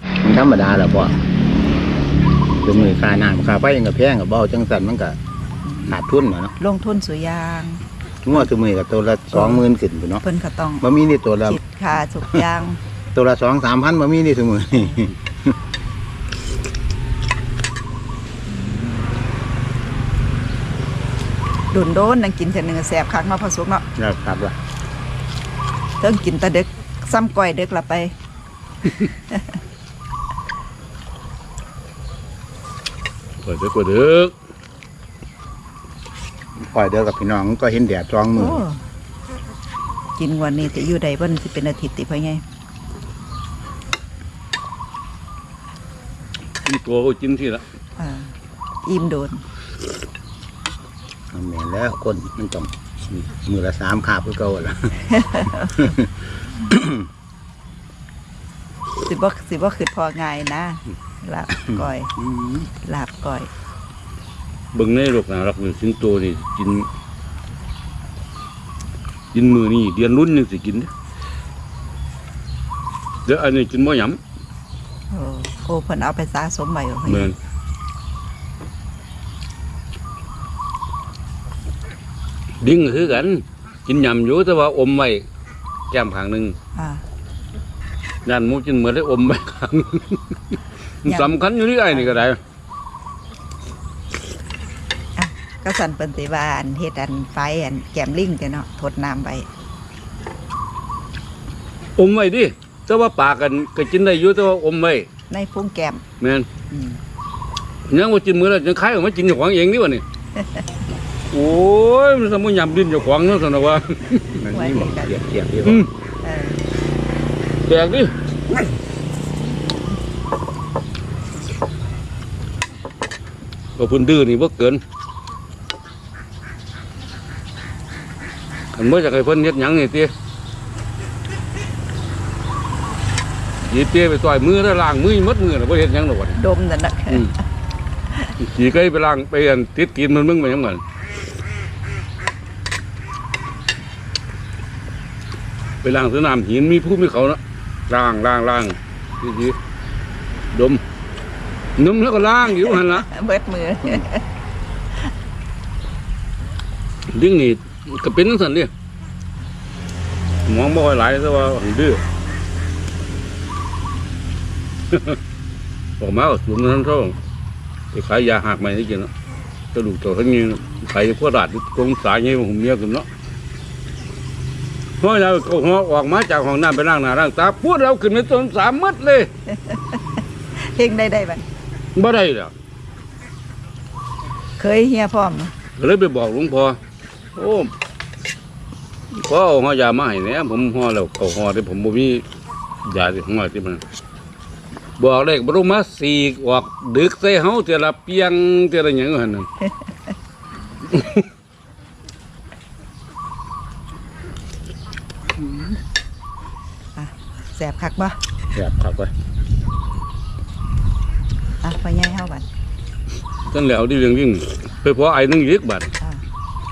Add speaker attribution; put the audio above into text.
Speaker 1: มันธรรมดาแหละพ่อคือมือค่าน้ำค่าไฟยังกับแพงกับเบาจังสันมันก็ขาดทุนน่ะเนาะ
Speaker 2: ลงทุนสุยาง
Speaker 1: งวดตัวมือกับตัวละสองหมื่นขึ้นพุ่นเนาะ
Speaker 2: เพิ่นก็ต้อง
Speaker 1: บะมีนี่ตัวละ
Speaker 2: คิดค่าสุกยาง
Speaker 1: ตัวละสองสามพันบะมีนี่ตัวมือนี่
Speaker 2: โดนโดนๆนั่งกินเทื่อหนึงก็แซ่บคักเนาะพอสุกเนาะ
Speaker 1: นะครับล่ะ
Speaker 2: เทิงกินแตะดึกซ้ำก้อยดึกละไป
Speaker 3: เปิดเด้อกว่าเด้อ
Speaker 1: คอยเดียวกับพี่น้องก็เห็นแดดสองมือ
Speaker 2: โอ้กินวันนี้จะอยู่ใดเบิ่นสิเป็นอาทิตย์ติพ่อใหญ่
Speaker 3: มีตัวก็กินที่ละ
Speaker 2: อ่าอิ่มโดน
Speaker 1: เอาแม่นแล้วคนมันต้องมือละสามคาบคือเก่าล่ะ
Speaker 2: สิบ่สิบ่คือพอง่ายนะลาบก้อย ลาบก้อย
Speaker 3: เบิ่งในโลกนารักนี่สิงโตนี่กิน กินมือนี่เดือนรุ่นยังสิกินเด้อเดี๋ยวอันนี้กินบ่หย
Speaker 2: โอ้โอ้เพิ่นเอาไปสะสมไว้เหรอำเฮ้ย
Speaker 3: แม่นดิ้งก็คือกัน กินยำอยู่แต่ว่าอมไว้แก้มข้างหนึง
Speaker 2: อ่า
Speaker 3: ด้านหมูกินเหมือนได้อมไว้ข้างหนึ่งมัน
Speaker 2: ยำ
Speaker 3: สำคัญอยู่ที่ไอ้นี่ก็ได้
Speaker 2: ก็สั่นเปิ้นสิว่าอันเฮ็ดอันไฟอันแกมลิงจ้ะเนาะทดน้ำไว้
Speaker 3: อมไว้ดิแต่ว่าปากกันก็กินได้อยู่แต่ว่าอมไว้
Speaker 2: ในพุงแกม
Speaker 3: แม่น
Speaker 2: อืม
Speaker 3: ยังว่ากินมื้อแล้วยังคายออกมากินเจ้าของเองนี่วะนี่ โอ้ยมันสมุนยำดินเจ้าของเนาะสนะว่า
Speaker 1: มันนี่หมดเสียบเสียบที่
Speaker 3: อืม
Speaker 2: เออ
Speaker 3: แปลกดิก็เพุ่นดื้อนี่บ่เกิน คันบ่อยากให้เพิ่นเฮ็ดหยังนี่ติหยีเตี้ยไปต่อยมือแล้วล้างมือหมดมือน่ะบ่เฮ็ดหยังดอกวะนี่
Speaker 2: ดมนั่นน่ะ
Speaker 3: อืม ขี่ไก่ไปล้างไปอันติดตีนมันมึงไปยังไงไปล้างสนามหินมีผู้มีเขาเนาะล้างล้างล้างดีๆดมนุ่มแล้วก็ล้างอยู่หันละ
Speaker 2: เบิดมือ
Speaker 3: ดิ้งนี่ ก็เป็นจังสันเนี่ยมองบ่ค่อยหลายแต่ว่าหันดื้อออกมาก็สูงนั้นเท่าไปขายยาหักใหม่ให้กินเนาะกระดูกตัวทั้งนี้ขายพวกราดกงสายให้ผมเมียกันเนาะเพราะเราก็หัวออกมาจากห้องน้ำไปล้างหน้าล้างตาพูดเราขึ้นในต้นสามมัดเลย
Speaker 2: เฮงได้ได้บัด
Speaker 3: บ่ได้แล้ว
Speaker 2: เคยเฮียพร้อม
Speaker 3: ก็เลยไปบอกหลวงพ่อ โอ้พ่อเอาห่อยามาให้แหน่ผมห่อแล้วเขาห่อที่ผมบ่มียาที่ห่อที่มันบอกเลขบรมาสีกออกดึกใส่เฮาเทอละเปียงเทอละหยังหั่นน่ะ
Speaker 2: แสบคักบ่
Speaker 1: เสียบครับไป
Speaker 2: อะพ่อใหญ่เฮาบัด
Speaker 3: ตั้งแล้วที่เรื่องยิ่งไปพอไอ้นึงอีกบาด
Speaker 2: อ่า